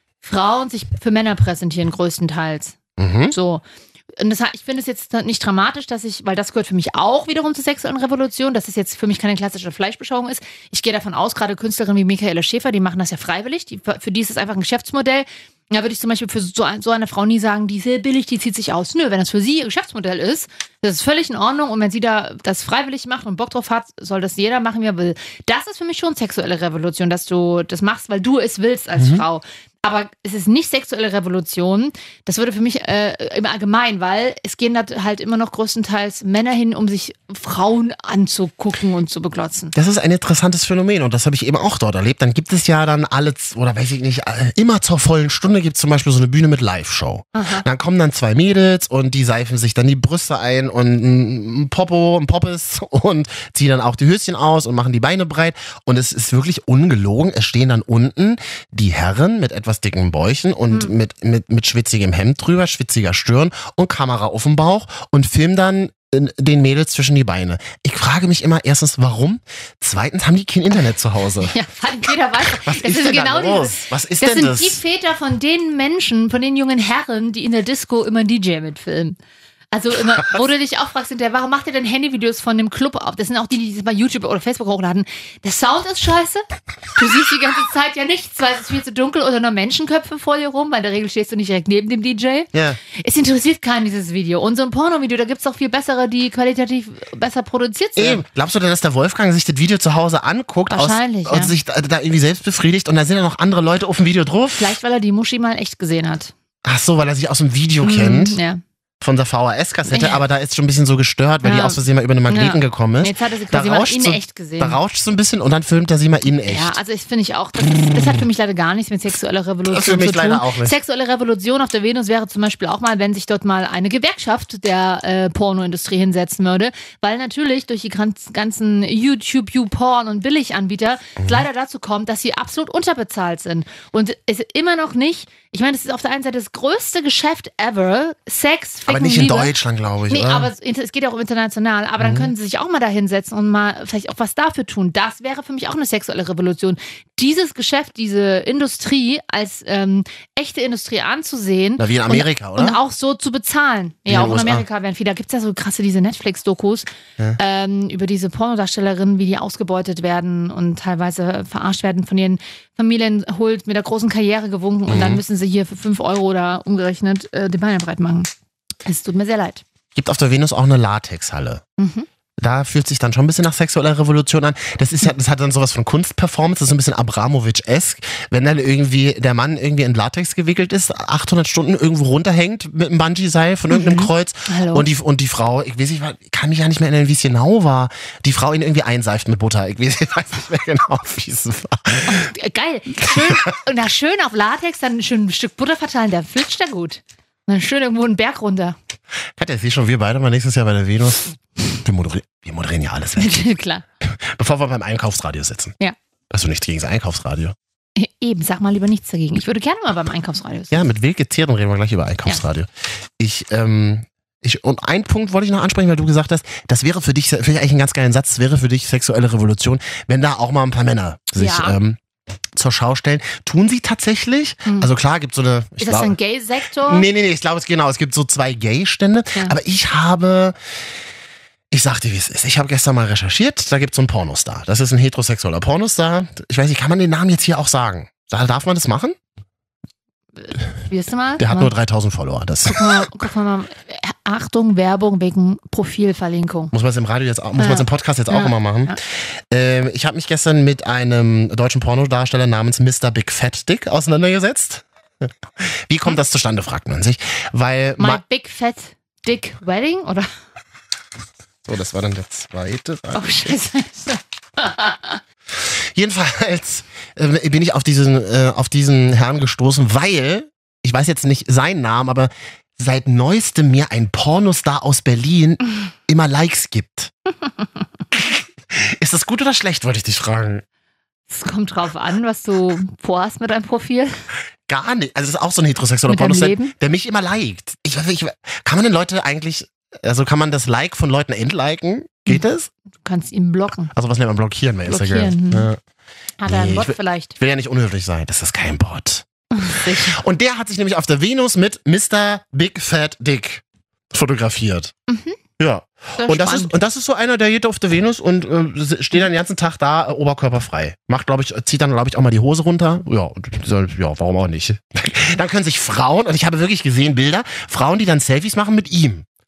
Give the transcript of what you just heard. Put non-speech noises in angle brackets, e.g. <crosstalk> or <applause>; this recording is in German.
Frauen sich für Männer präsentieren größtenteils. Mhm. So. Und das, ich finde es jetzt nicht dramatisch, dass ich, weil das gehört für mich auch wiederum zur sexuellen Revolution, dass es jetzt für mich keine klassische Fleischbeschauung ist. Ich gehe davon aus, gerade Künstlerinnen wie Michaela Schäfer, die machen das ja freiwillig. Die, für die ist es einfach ein Geschäftsmodell. Da würde ich zum Beispiel für so, ein- so eine Frau nie sagen, die ist sehr billig, die zieht sich aus. Nö, wenn das für sie ihr Geschäftsmodell ist, das ist völlig in Ordnung. Und wenn sie da das freiwillig macht und Bock drauf hat, soll das jeder machen, wie er will. Das ist für mich schon sexuelle Revolution, dass du das machst, weil du es willst als Frau. Aber es ist nicht sexuelle Revolution. Das würde für mich äh, im Allgemeinen, weil es gehen da halt immer noch größtenteils Männer hin, um sich Frauen anzugucken und zu beglotzen. Das ist ein interessantes Phänomen und das habe ich eben auch dort erlebt. Dann gibt es ja dann alle, z- oder weiß ich nicht, äh, immer zur vollen Stunde gibt es zum Beispiel so eine Bühne mit Live-Show. Aha. Dann kommen dann zwei Mädels und die seifen sich dann die Brüste ein und ein Popo, ein Poppes <laughs> und ziehen dann auch die Höschen aus und machen die Beine breit. Und es ist wirklich ungelogen. Es stehen dann unten die Herren mit etwas dicken Bäuchen und mit, mit, mit schwitzigem Hemd drüber, schwitziger Stirn und Kamera auf dem Bauch und filmen dann in- den Mädels zwischen die Beine. Ich frage mich immer erstens, warum? Zweitens haben die kein Internet zu Hause. <laughs> Ja, weil jeder weiß, <laughs> Was das ist sind denn genau da los? Was ist das denn sind das? die Väter von den Menschen, von den jungen Herren, die in der Disco immer einen DJ mitfilmen. Also <laughs> immer, wo du dich auch fragst, hinterher, warum macht ihr denn Handyvideos von dem Club auf? Das sind auch die, die das bei YouTube oder Facebook hochladen. Der Sound ist scheiße. Du siehst die ganze Zeit ja nichts, weil es ist viel zu dunkel oder nur Menschenköpfe vor dir rum, weil in der Regel stehst du nicht direkt neben dem DJ. Ja. Es interessiert keinen dieses Video. Und so ein Porno-Video, da gibt es auch viel bessere, die qualitativ besser produziert sind. Eben. Glaubst du denn, dass der Wolfgang sich das Video zu Hause anguckt aus, Wahrscheinlich, und ja. sich da, da irgendwie selbst befriedigt und da sind ja noch andere Leute auf dem Video drauf? Vielleicht, weil er die Muschi mal in echt gesehen hat. Ach so, weil er sich aus dem Video kennt, Mhm, ja. von der VHS-Kassette, Ja. aber da ist schon ein bisschen so gestört, weil die Ja. aus Versehen mal über eine Magneten Ja. gekommen ist. Jetzt hat er sie Da quasi mal rauscht in so- echt gesehen. Da rauscht so ein bisschen und dann filmt er sie mal in echt. Ja, also ich finde ich auch, das, ist, das hat für mich leider gar nichts mit sexueller Revolution Für mich zu tun. leider auch nicht. Sexuelle Revolution auf der Venus wäre zum Beispiel auch mal, wenn sich dort mal eine Gewerkschaft der äh, Pornoindustrie hinsetzen würde, weil natürlich durch die ganz, ganzen YouTube, YouPorn und Billiganbieter es leider dazu kommt, dass sie absolut unterbezahlt sind und es immer noch nicht Ich meine, es ist auf der einen Seite das größte Geschäft ever. Sex, Ficken, Aber nicht in Liebe. Deutschland, glaube ich. Nee, oder? Mhm. aber es, es geht ja auch um international. Aber dann können sie sich auch mal da hinsetzen und mal vielleicht auch was dafür tun. Das wäre für mich auch eine sexuelle Revolution. Dieses Geschäft, diese Industrie als ähm, echte Industrie anzusehen. Na, wie in Amerika, und, oder? Und auch so zu bezahlen. Wie in ja, auch in den USA. Amerika werden viele. Da gibt es ja so krasse diese Netflix-Dokus ähm, über diese Pornodarstellerinnen, wie die ausgebeutet werden und teilweise verarscht werden von ihren Familien holt, mit der großen Karriere gewunken und Mhm. dann müssen sie hier für 5 Euro oder umgerechnet äh, den Beine breit machen. Es tut mir sehr leid. Gibt auf der Venus auch eine Latexhalle. Mhm. Da fühlt sich dann schon ein bisschen nach sexueller Revolution an. Das ist ja, das hat dann sowas von Kunstperformance, das ist so ein bisschen Abramowitsch-esk. Wenn dann irgendwie der Mann irgendwie in Latex gewickelt ist, 800 Stunden irgendwo runterhängt mit einem Bungee-Seil von irgendeinem Kreuz Mhm. Hallo. und die, und die Frau, ich weiß nicht, was- ich kann mich ja nicht mehr erinnern, wie es genau war, die Frau ihn irgendwie einseift mit Butter. Ich weiß, ich weiß nicht mehr genau, <laughs> wie es war. Äh, Geil. Schön, <laughs> und da schön auf Latex dann schön ein Stück Butter verteilen, dann flitscht er gut. Und dann schön irgendwo einen Berg runter. <laughs> Katja, ich sehe schon, wir beide mal nächstes Jahr bei der Venus. Wir moderieren, wir moderieren ja alles <laughs> weg. Klar. Bevor wir beim Einkaufsradio sitzen. Ja. Hast du nichts gegen das Einkaufsradio? Eben, sag mal lieber nichts dagegen. Ich würde gerne mal beim Einkaufsradio. sein. Ja, mit Wilke Zierden reden wir gleich über Einkaufsradio. Ich, ähm, ich, und einen Punkt wollte ich noch ansprechen, weil du gesagt hast, das wäre für dich, finde ich eigentlich einen ganz geilen Satz, das wäre für dich sexuelle Revolution, wenn da auch mal ein paar Männer sich Ja. ähm, zur Schau stellen. Tun sie tatsächlich? Hm. Also klar, gibt so eine. ich Ist das glaub- ein Gay-Sektor? Nee, nee, nee, ich glaube, es genau. Es gibt so zwei Gay-Stände. Ja. Aber ich habe. Ich sag dir, wie es ist. Ich habe gestern mal recherchiert, da gibt es so einen Pornostar. Das ist ein heterosexueller Pornostar. Ich weiß nicht, kann man den Namen jetzt hier auch sagen? Da- Darf man das machen? Wirst du mal? Der hat Mal- nur 3000 Follower. Das Guck mal, guck mal. Achtung, Werbung wegen Profilverlinkung. muss man es im Radio jetzt, auch- muss Ja. man es im Podcast jetzt Ja. auch immer machen. Ja. Ähm, ich habe mich gestern mit einem deutschen Pornodarsteller namens Mr. Big Fat Dick auseinandergesetzt. <laughs> Wie Hm? kommt das zustande, fragt man sich. Weil, My ma- Big Fat Dick Wedding? Oder? <laughs> so, das war dann der zweite. Oh, Scheiße. Jedenfalls äh, bin ich auf diesen, äh, auf diesen Herrn gestoßen, weil, ich weiß jetzt nicht seinen Namen, aber seit neuestem mir ein Pornostar aus <laughs> Berlin immer Likes gibt. <laughs> Ist das gut oder schlecht, wollte ich dich fragen. Es kommt drauf an, was du vorhast mit deinem Profil. Gar nicht. Also es ist auch so ein heterosexueller Mit deinem Pornostar, Leben? der mich immer liked. Ich, weiß nicht, ich, kann man denn Leute eigentlich, also kann man das Like von Leuten entliken? Mhm. Geht das? Du kannst ihn blocken. Also was nennt man blockieren bei Blockieren, Instagram? hm. Ja. Hat er Nee, einen ich Bot will- vielleicht? Ich will ja nicht unhöflich sein. Das ist kein Bot. <laughs> Sicher. Und der hat sich nämlich auf der Venus mit Mr. Big Fat Dick fotografiert. Mhm. Ja. Sehr Und das, spannend. ist, und das ist so einer, der geht auf der Venus und äh, s- steht dann den ganzen Tag da äh, oberkörperfrei. Macht, glaube ich, äh, zieht dann, glaube ich, auch mal die Hose runter. Ja, und, so, ja, warum auch nicht? <laughs> dann können sich Frauen, und ich habe wirklich gesehen Bilder, Frauen, die dann Selfies machen mit ihm.